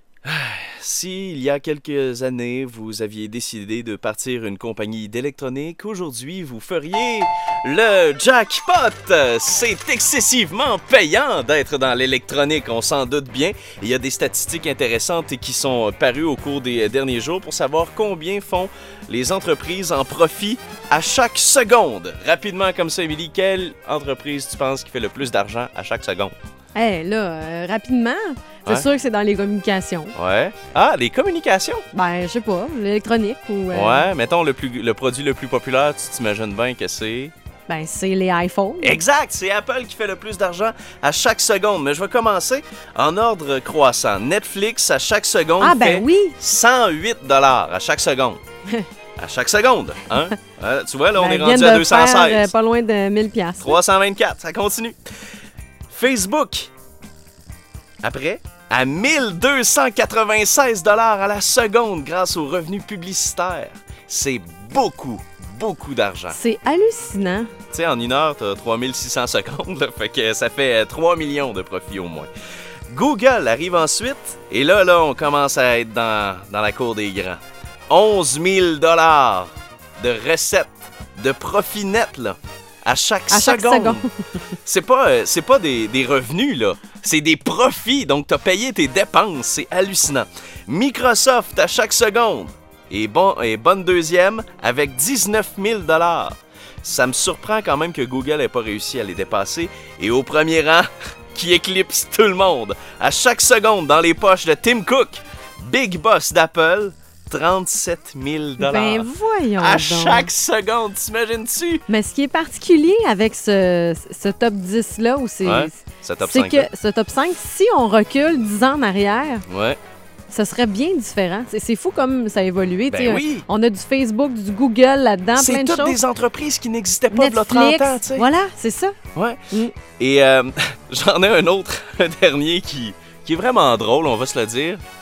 Ah, Si, il y a quelques années, vous aviez décidé de partir une compagnie d'électronique, aujourd'hui, vous feriez le jackpot! C'est excessivement payant d'être dans l'électronique, on s'en doute bien. Il y a des statistiques intéressantes qui sont parues au cours des derniers jours pour savoir combien font les entreprises en profit à chaque seconde. Rapidement, comme ça, Émilie, quelle entreprise tu penses qui fait le plus d'argent à chaque seconde? Hé, là, euh, rapidement, c'est Ouais. sûr que c'est dans les communications. Ouais. Ah, les communications! Ben, je sais pas, l'électronique ou. euh, Ouais, mettons le, plus, le produit le plus populaire, tu t'imagines bien que c'est. Ben, c'est les iPhones. Exact, c'est Apple qui fait le plus d'argent à chaque seconde. Mais je vais commencer en ordre croissant. Netflix, à chaque seconde, Ah, ben fait oui! 108 à chaque seconde. à chaque seconde, hein? Euh, tu vois, là, on Ben, est ils rendu viennent à de faire, 216. euh, pas loin de 1000 piastres. 324, ça continue. Facebook, après, à 1296 dollars à la seconde grâce aux revenus publicitaires. C'est beaucoup, beaucoup d'argent. C'est hallucinant. Tu sais, en une heure, t'as 3600 secondes, là, fait que ça fait euh, 3 millions de profits au moins. Google arrive ensuite, et là, là, on commence à être dans, dans la cour des grands. 11 000 dollars de recettes, de profits nets, là, à chaque À chaque seconde. seconde. c'est pas, euh, c'est pas des, des revenus, là. C'est des profits, donc t'as payé tes dépenses. C'est hallucinant. Microsoft à chaque seconde. Et, bon, et bonne deuxième avec 19 000 Ça me surprend quand même que Google n'ait pas réussi à les dépasser. Et au premier rang, qui éclipse tout le monde. À chaque seconde, dans les poches de Tim Cook, Big Boss d'Apple, 37 000 Ben, voyons. À donc. chaque seconde, t'imagines-tu? Mais ce qui est particulier avec ce, ce top 10-là, ou c'est. Ouais, Ça top hein? C'est 5. que ce top 5, si on recule 10 ans en arrière, Ouais. ce serait bien différent. C'est- C'est fou comme ça a évolué. tu sais. Ben oui! On a du Facebook, du Google là-dedans, plein C'est de toutes choses. des entreprises qui n'existaient pas il y a 30 Netflix, ans, tu sais. voilà, c'est ça. Ouais. Mm. Et euh, j'en ai un autre, un dernier qui, qui est vraiment drôle, on va se le dire.